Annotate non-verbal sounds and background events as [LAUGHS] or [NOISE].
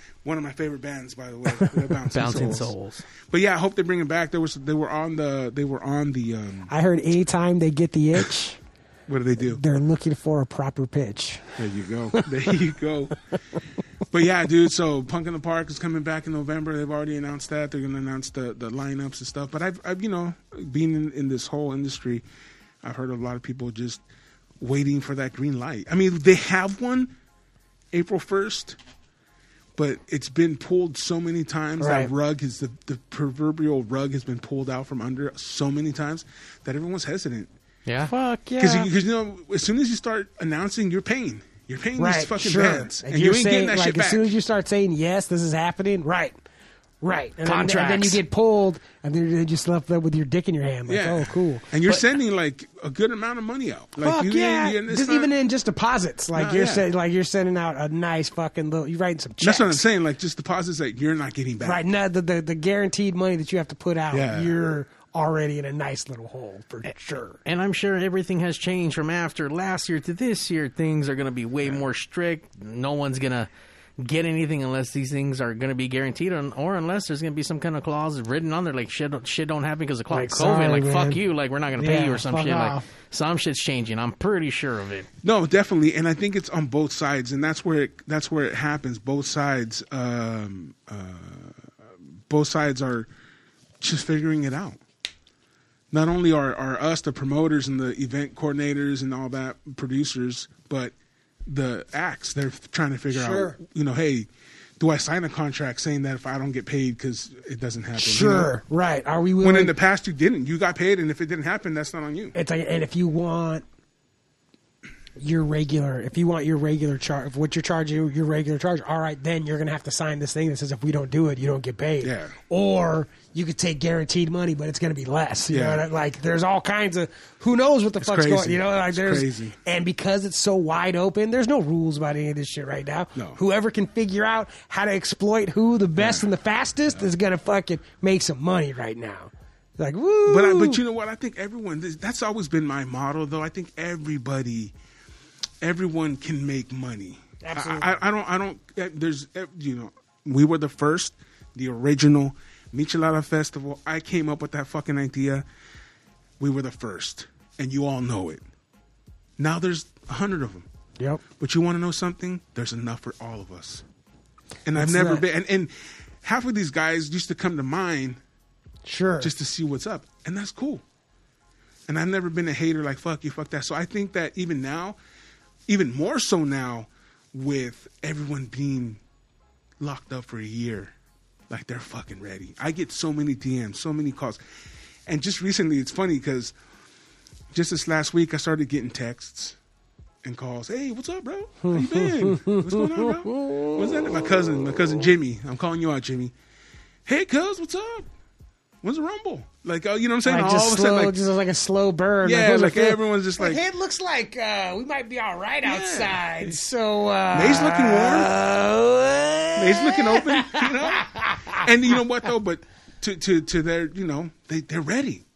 One of my favorite bands, by the way, the [LAUGHS] Bouncing, Bouncing Souls. souls. But yeah, I hope they bring it back. There was they were on the they were on the um, I heard anytime they get the [LAUGHS] itch, what do they do? they're looking for a proper pitch. There you go. [LAUGHS] There you go. But yeah, dude. So Punk in the Park is coming back in November. They've already announced that. They're going to announce the, the lineups and stuff. But I've, I've you know, being in, in this whole industry, I've heard a lot of people just waiting for that green light. I mean, they have one April first, but it's been pulled so many times. Right. That rug is the the proverbial rug has been pulled out from under so many times that everyone's hesitant. Yeah. Fuck yeah. Because yeah! you, know, as soon as you start announcing, your pain, paying. You're paying right, fucking sure. bands, and you're ain't saying, getting that like, shit as soon as you start saying yes, this is happening. Right, right. And then, and then you get pulled, and then you're just left there with your dick in your hand. Like, yeah, oh, cool. And you're But- sending like a good amount of money out. Like, Fuck you, yeah! you- just not- even in just deposits, like No, you're yeah. saying, like you're sending out a nice fucking little. You're writing some checks. That's what I'm saying. Like just deposits that you're not getting back. Right, no, the, the the guaranteed money that you have to put out, Yeah. you're already in a nice little hole for sure. And I'm sure everything has changed from after last year to this year. Things are going to be way more strict. No one's going to get anything unless these things are going to be guaranteed, or, or unless there's going to be some kind of clause written on there like shit, don't- shit don't happen because of Like, COVID. sorry, like man. fuck you, like we're not going to pay Yeah, you or some fuck shit. Like some shit's changing. I'm pretty sure of it. No, definitely, and I think it's on both sides, and that's where it, that's where it happens. Both sides, um, uh, both sides are just figuring it out. Not only are, are us the promoters and the event coordinators and all that producers, but the acts they're trying to figure Sure. out. You know, hey, do I sign a contract saying that if I don't get paid because it doesn't happen? you know? Sure, right? Are we willing? When in the past you didn't, you got paid, and if it didn't happen, that's not on you. it's like, and if you want your regular, if you want your regular charge, if what you're charging your regular charge, all right, then you're gonna have to sign this thing that says if we don't do it, you don't get paid. Yeah. Or you could take guaranteed money, but it's gonna be less. You Yeah. know, I- like there's all kinds of who knows what the fuck's crazy. going. You know, like It's there's crazy. and because it's so wide open, there's no rules about any of this shit right now. No. Whoever can figure out how to exploit who the best and the fastest is gonna fucking make some money right now. Like woo. But I, but you know what? I think everyone. this- That's always been my model though. I think everybody everyone can make money. Absolutely. I, I, I don't. I don't. eh, There's, eh, you know, we were the first, the original Michelada Festival. I came up with that fucking idea. We were the first, and you all know it. Now there's a hundred of them. Yep. But you want to know something? There's enough for all of us. And I've never that. been. And, and half of these guys used to come to mine Sure. just to see what's up, and that's cool. And I've never been a hater like fuck you, fuck that. So I think that even now, even more so now, with everyone being locked up for a year, like they're fucking ready. I get so many DMs, so many calls, and just recently, it's funny because just this last week, I started getting texts and calls. Hey, what's up, bro? How you been? What's going on, bro? What's that? My cousin, my cousin Jimmy. I'm calling you out, Jimmy. Hey, cuz, what's up? When's the rumble? Like, uh, you know what I'm saying? like All just of a slow, like, just like a slow burn. Yeah, who's like everyone's just like- it looks like uh, we might be all right outside. So uh, May's looking warm. uh, He's looking open, you [LAUGHS] know. And you know what though? But to to to their, you know, they they're ready.